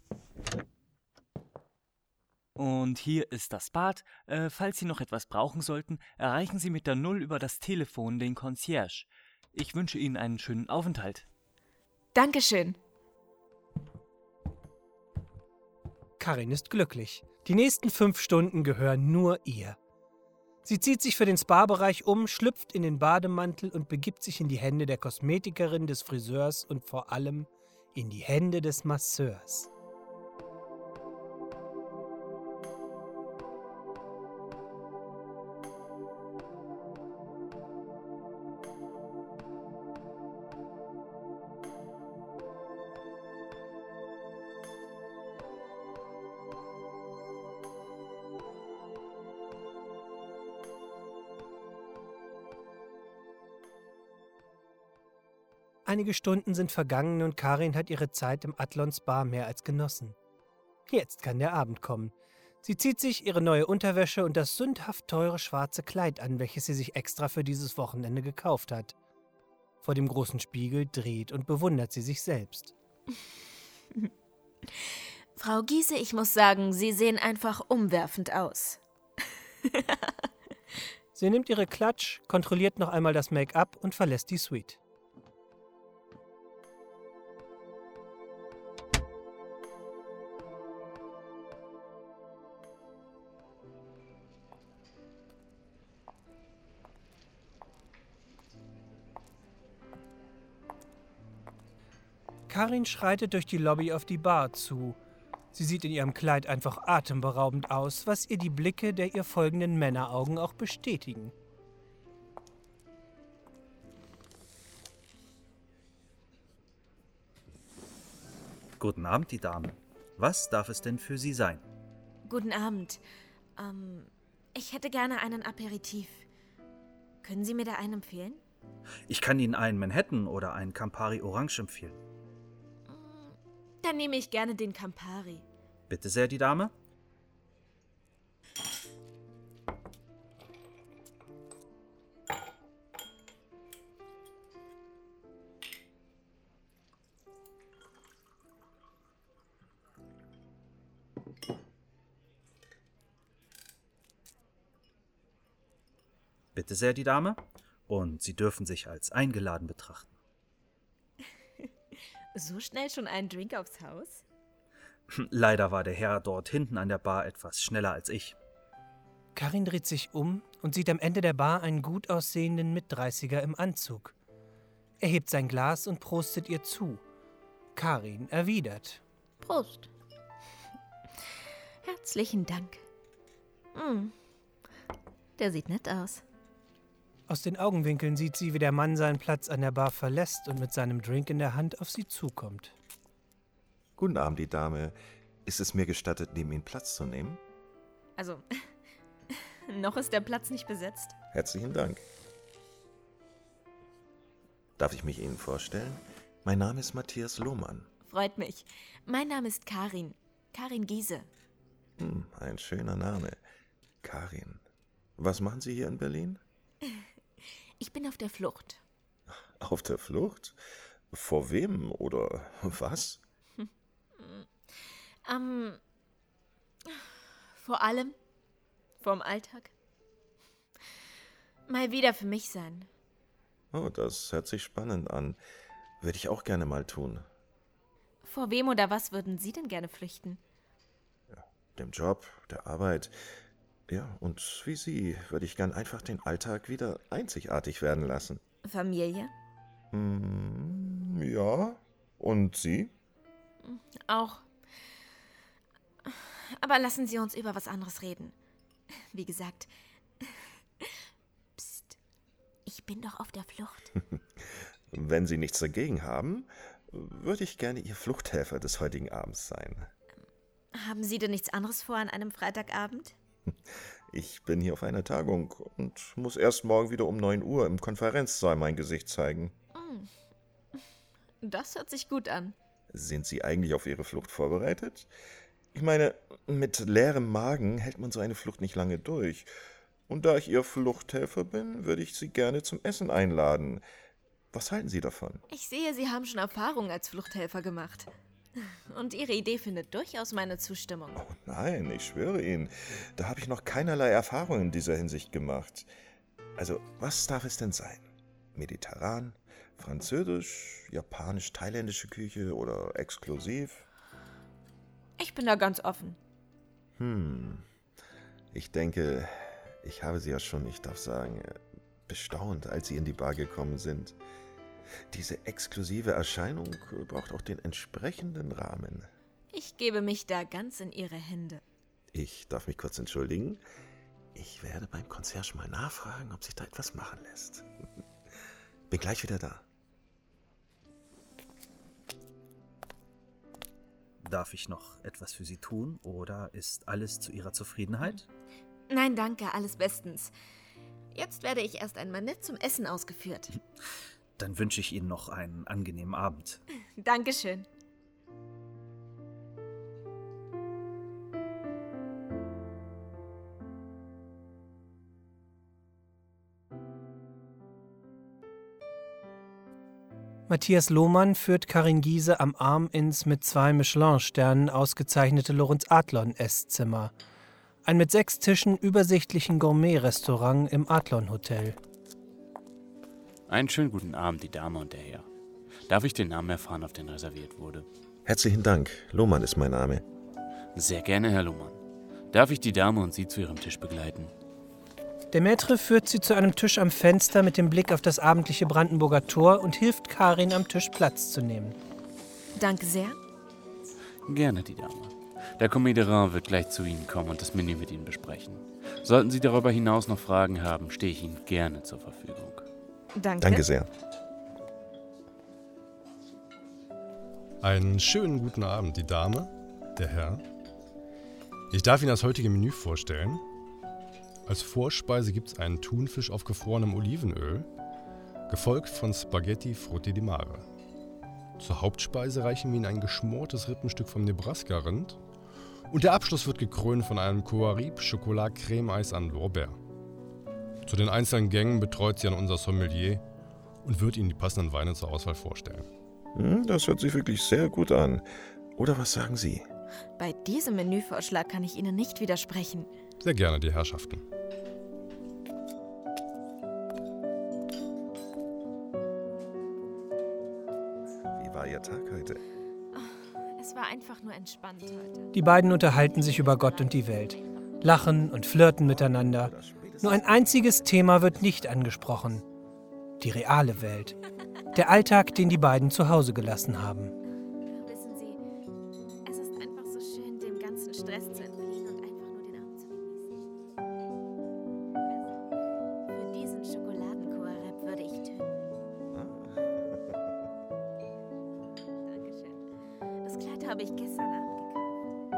Und hier ist das Bad. Äh, falls Sie noch etwas brauchen sollten, erreichen Sie mit der Null über das Telefon den Concierge. Ich wünsche Ihnen einen schönen Aufenthalt. Dankeschön. Karin ist glücklich. Die nächsten fünf Stunden gehören nur ihr. Sie zieht sich für den Spa-Bereich um, schlüpft in den Bademantel und begibt sich in die Hände der Kosmetikerin, des Friseurs und vor allem in die Hände des Masseurs. Einige Stunden sind vergangen und Karin hat ihre Zeit im Adlon Spa mehr als genossen. Jetzt kann der Abend kommen. Sie zieht sich ihre neue Unterwäsche und das sündhaft teure schwarze Kleid an, welches sie sich extra für dieses Wochenende gekauft hat. Vor dem großen Spiegel dreht und bewundert sie sich selbst. Frau Giese, ich muss sagen, Sie sehen einfach umwerfend aus. Sie nimmt ihre Klatsch, kontrolliert noch einmal das Make-up und verlässt die Suite. Karin schreitet durch die Lobby auf die Bar zu. Sie sieht in ihrem Kleid einfach atemberaubend aus, was ihr die Blicke der ihr folgenden Männeraugen auch bestätigen. Guten Abend, die Dame. Was darf es denn für Sie sein? Guten Abend. Ähm, ich hätte gerne einen Aperitif. Können Sie mir da einen empfehlen? Ich kann Ihnen einen Manhattan oder einen Campari Orange empfehlen. Dann nehme ich gerne den Campari. Bitte sehr, die Dame. Bitte sehr, die Dame. Und Sie dürfen sich als eingeladen betrachten. So schnell schon einen Drink aufs Haus? Leider war der Herr dort hinten an der Bar etwas schneller als ich. Karin dreht sich um und sieht am Ende der Bar einen gut aussehenden Mitdreißiger im Anzug. Er hebt sein Glas und prostet ihr zu. Karin erwidert. Prost. Herzlichen Dank. Hm. Der sieht nett aus. Aus den Augenwinkeln sieht sie, wie der Mann seinen Platz an der Bar verlässt und mit seinem Drink in der Hand auf sie zukommt. Guten Abend, die Dame. Ist es mir gestattet, neben Ihnen Platz zu nehmen? Also, noch ist der Platz nicht besetzt. Herzlichen Dank. Darf ich mich Ihnen vorstellen? Mein Name ist Matthias Lohmann. Freut mich. Mein Name ist Karin. Karin Giese. Hm, ein schöner Name. Karin. Was machen Sie hier in Berlin? Ich bin auf der Flucht. Auf der Flucht? Vor wem oder was? Ähm, vor allem vom Alltag. Mal wieder für mich sein. Oh, das hört sich spannend an. Würde ich auch gerne mal tun. Vor wem oder was würden Sie denn gerne flüchten? Dem Job, der Arbeit. Ja, und wie Sie würde ich gern einfach den Alltag wieder einzigartig werden lassen. Familie? Hm, ja. Und Sie? Auch. Aber lassen Sie uns über was anderes reden. Wie gesagt. Psst. Ich bin doch auf der Flucht. Wenn Sie nichts dagegen haben, würde ich gerne Ihr Fluchthelfer des heutigen Abends sein. Haben Sie denn nichts anderes vor an einem Freitagabend? Ich bin hier auf einer Tagung und muss erst morgen wieder um 9 Uhr im Konferenzsaal mein Gesicht zeigen. Das hört sich gut an. Sind Sie eigentlich auf Ihre Flucht vorbereitet? Ich meine, mit leerem Magen hält man so eine Flucht nicht lange durch. Und da ich Ihr Fluchthelfer bin, würde ich Sie gerne zum Essen einladen. Was halten Sie davon? Ich sehe, Sie haben schon Erfahrung als Fluchthelfer gemacht. Und Ihre Idee findet durchaus meine Zustimmung. Nein, ich schwöre Ihnen, da habe ich noch keinerlei Erfahrung in dieser Hinsicht gemacht. Also, was darf es denn sein? Mediterran, französisch, japanisch, thailändische Küche oder exklusiv? Ich bin da ganz offen. Hm. Ich denke, ich habe Sie ja schon, ich darf sagen, bestaunt, als Sie in die Bar gekommen sind. Diese exklusive Erscheinung braucht auch den entsprechenden Rahmen. Ich gebe mich da ganz in Ihre Hände. Ich darf mich kurz entschuldigen. Ich werde beim Concierge mal nachfragen, ob sich da etwas machen lässt. Bin gleich wieder da. Darf ich noch etwas für Sie tun oder ist alles zu Ihrer Zufriedenheit? Nein, danke, alles bestens. Jetzt werde ich erst einmal nett zum Essen ausgeführt. Dann wünsche ich Ihnen noch einen angenehmen Abend. Dankeschön. Matthias Lohmann führt Karin Giese am Arm ins mit zwei Michelin-Sternen ausgezeichnete Lorenz-Adlon-Esszimmer. Ein mit sechs Tischen übersichtlichen Gourmet-Restaurant im Adlon-Hotel. Einen schönen guten Abend, die Dame und der Herr. Darf ich den Namen erfahren, auf den reserviert wurde? Herzlichen Dank. Lohmann ist mein Name. Sehr gerne, Herr Lohmann. Darf ich die Dame und Sie zu Ihrem Tisch begleiten? Der Maitre führt sie zu einem Tisch am Fenster mit dem Blick auf das abendliche Brandenburger Tor und hilft Karin am Tisch Platz zu nehmen. Danke sehr. Gerne, die Dame. Der Comederain wird gleich zu Ihnen kommen und das Menü mit Ihnen besprechen. Sollten Sie darüber hinaus noch Fragen haben, stehe ich Ihnen gerne zur Verfügung. Danke. Danke sehr. Einen schönen guten Abend, die Dame, der Herr. Ich darf Ihnen das heutige Menü vorstellen. Als Vorspeise gibt es einen Thunfisch auf gefrorenem Olivenöl, gefolgt von Spaghetti Frutti di Mare. Zur Hauptspeise reichen wir Ihnen ein geschmortes Rippenstück vom Nebraska-Rind und der Abschluss wird gekrönt von einem Coarib Chocolat Creme-Eis an Lorbeer. Zu den einzelnen Gängen betreut Sie an unser Sommelier und wird Ihnen die passenden Weine zur Auswahl vorstellen. Hm, Das hört sich wirklich sehr gut an. Oder was sagen Sie? Bei diesem Menüvorschlag kann ich Ihnen nicht widersprechen. Sehr gerne, die Herrschaften. Wie war Ihr Tag heute? Es war einfach nur entspannt heute. Die beiden unterhalten sich über Gott und die Welt, lachen und flirten miteinander. Nur ein einziges Thema wird nicht angesprochen. Die reale Welt. Der Alltag, den die beiden zu Hause gelassen haben. Wissen Sie, es ist einfach so schön, dem ganzen Stress zu entfliehen und einfach nur den Abend zu genießen. Also, für diesen Schokoladenkoareb würde ich töten. Dankeschön. Das Kleid habe ich gestern Abend gekauft.